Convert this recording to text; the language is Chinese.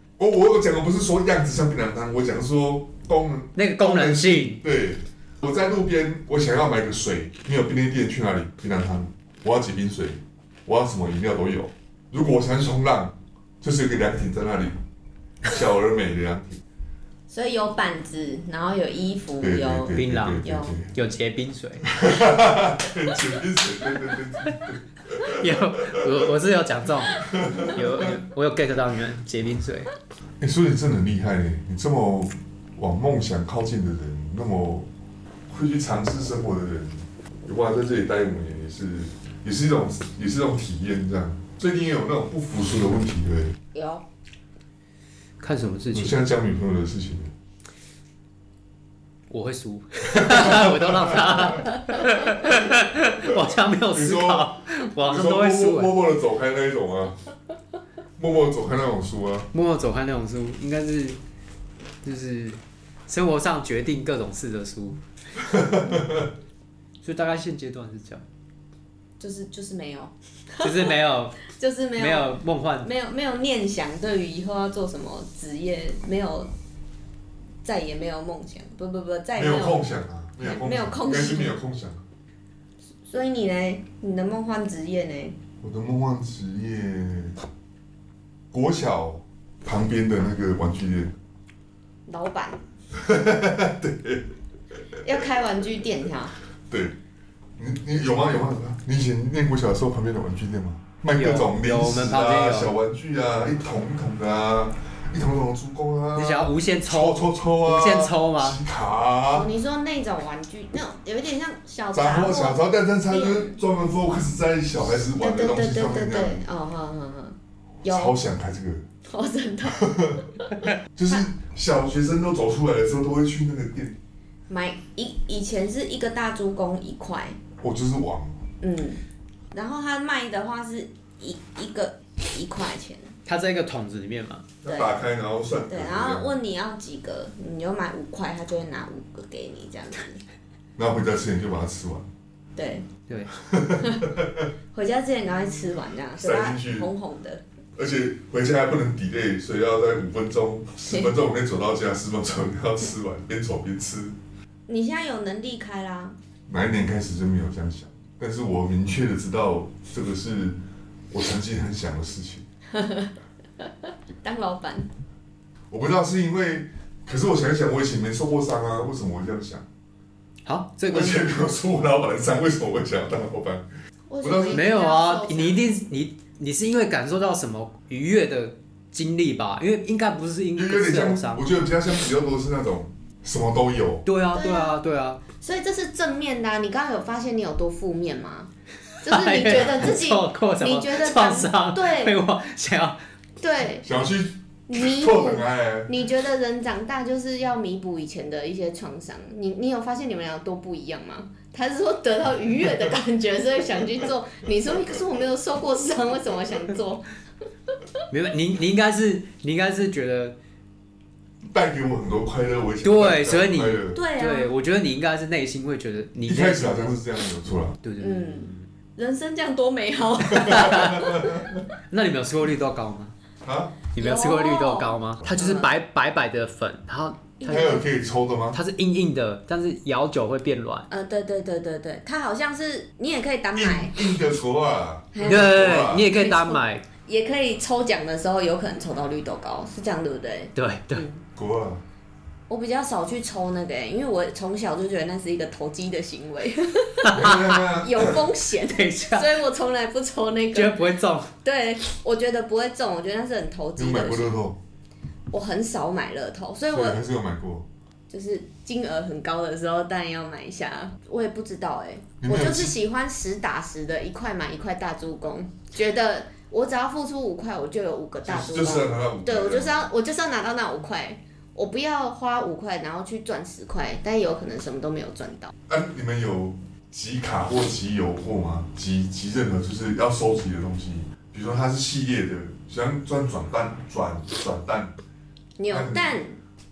我我我讲的不是说样子像槟榔摊，我讲说功能。那个功能性。对，我在路边，我想要买个水，没有便利店去哪里？槟榔摊，我要几瓶水，我要什么饮料都有。如果我想去冲浪，就是有个凉亭在那里，小而美的凉亭。所以有板子，然后有衣服，对对对有对，槟榔对对有有结冰水，对对几瓶水，对对对对。有我我是有讲中，有有我有 get 到你们结冰水，哎、所以你真的很厉害耶！你这么往梦想靠近的人，那么会去尝试生活的人，哇，在这里待五年也是，也是一种，也是一种体验，这样。最近也有那种不服输的问题，对不对？有看什么事你情现在讲女朋友的事情，我会输， 我都让他， 我好像没有思考，我好你说像哦都会输默默。欸默默的走开那一种啊，默默的走开那种书啊，默默走开那种书，应该是就是生活上决定 各种事的书，所以大概现阶段是这样。就是就是没有，就是没有就是 没没有有梦啊幻，没有没有念想，对于以后要做什么职业没有，再也没有梦想，不不不，再也没有空想啊，没有空想，没有空想应该是没有空想。所以你呢？你的梦幻职业呢？我的梦幻职业，国小旁边的那个玩具店，老板。对。要开玩具店哈，对，你你有吗？有吗？有吗？你以前念国小的时候，旁边的玩具店吗？卖各种有零有我食们旁边啊、有小玩具啊，一桶一桶的啊，一桶一桶的珠公啊，你想要无限抽抽，抽抽啊，无限抽吗集卡啊哦，，你说那种玩具，那种有一点像小杂杂货小货，超，但但它就是专门 focus 在小孩子对玩的对东对西对上面对那样。对，哦，好好好，超有，想开这个，我真的就是小学生都走出来的时候，都会去那个店，买以以前是一个大猪公一块，我就是王，嗯，然后他卖的话是一一个一块钱，它在一个桶子里面嘛，要打开然后算对，然后问你要几个，你就买五块，他就会拿五个给你这样子，然后回家之前就把它吃完，对，对，回家之前赶快吃完这样，塞嘴巴进去红红的，而且回家还不能 delay，所以要在五分钟、十分钟以内走到家，十分钟要吃完，边走边吃。你现在有能力开啦，哪一年开始就没有这样想，但是我明确的知道这个是我曾经很想的事情。当老板，我不知道是因为，可是我想一想，我以前没受过伤啊，为什么我会这样想？好，这个而且没有受过老板的伤，为什么我会想要当老板？为什我当么时定没有要啊受，伤你一定你你是因为感受到什么愉悦的经历吧？因为应该不是因就为有点受像，伤我，觉得比较像比较多是那种什么都有，对啊，对对啊啊，对啊，所以这是正面的、啊，你刚刚有发现你有多负面 吗？就是你觉得自己受啊哎过什哎你么觉得创当伤，哎对被我想要对想要去弥拓补展爱。你觉得人长大就是要弥补以前的一些创伤？你你有发现你们俩多不一样吗？他是说得到愉悦的感觉，所以想去做。你说可是我没有受过伤，为什么想做？没有，你你应该是你应该是觉得，带给我很多快乐，我也想对带给他所以你快乐对啊对我觉得你应该是内心会觉得你一开始好像是这样，没有错啦。对对对，嗯，人生这样多美好。那你们有吃过绿豆糕吗？啊，你们有吃过绿豆糕嗯吗？它就是白白白的粉，然后它还有可以抽的吗？它是硬硬的，但是咬久会变软。呃，对对对对对，它好像是你也可以单硬买，硬的说啊，对嘿嗯对哇对，你也可以单买。也可以抽奖的时候有可能抽到绿豆糕，是这样对不对？对对，嗯国啊，我比较少去抽那个、欸，因为我从小就觉得那是一个投机的行 为，没有没有没有有风险，等一下，所以我从来不抽那绝个。对不会中。对，我觉得不会中，我觉得那是很投有机买的过。乐透，我很少买乐透，所以对，我还是有买过。就是金额很高的时候，当然要买一下。我也不知道哎、你我没有就是喜欢实打实的，一块买一块大猪公，觉得我只要付出五块，我就有五个大猪公。就就是要拿到五个。对我就是要我就是要拿到那五块，我不要花五块然后去赚十块，但也有可能什么都没有赚到。啊，你们有集卡或集邮或吗？集集任何就是要收集的东西，比如说它是系列的，像转转蛋、转转蛋扭蛋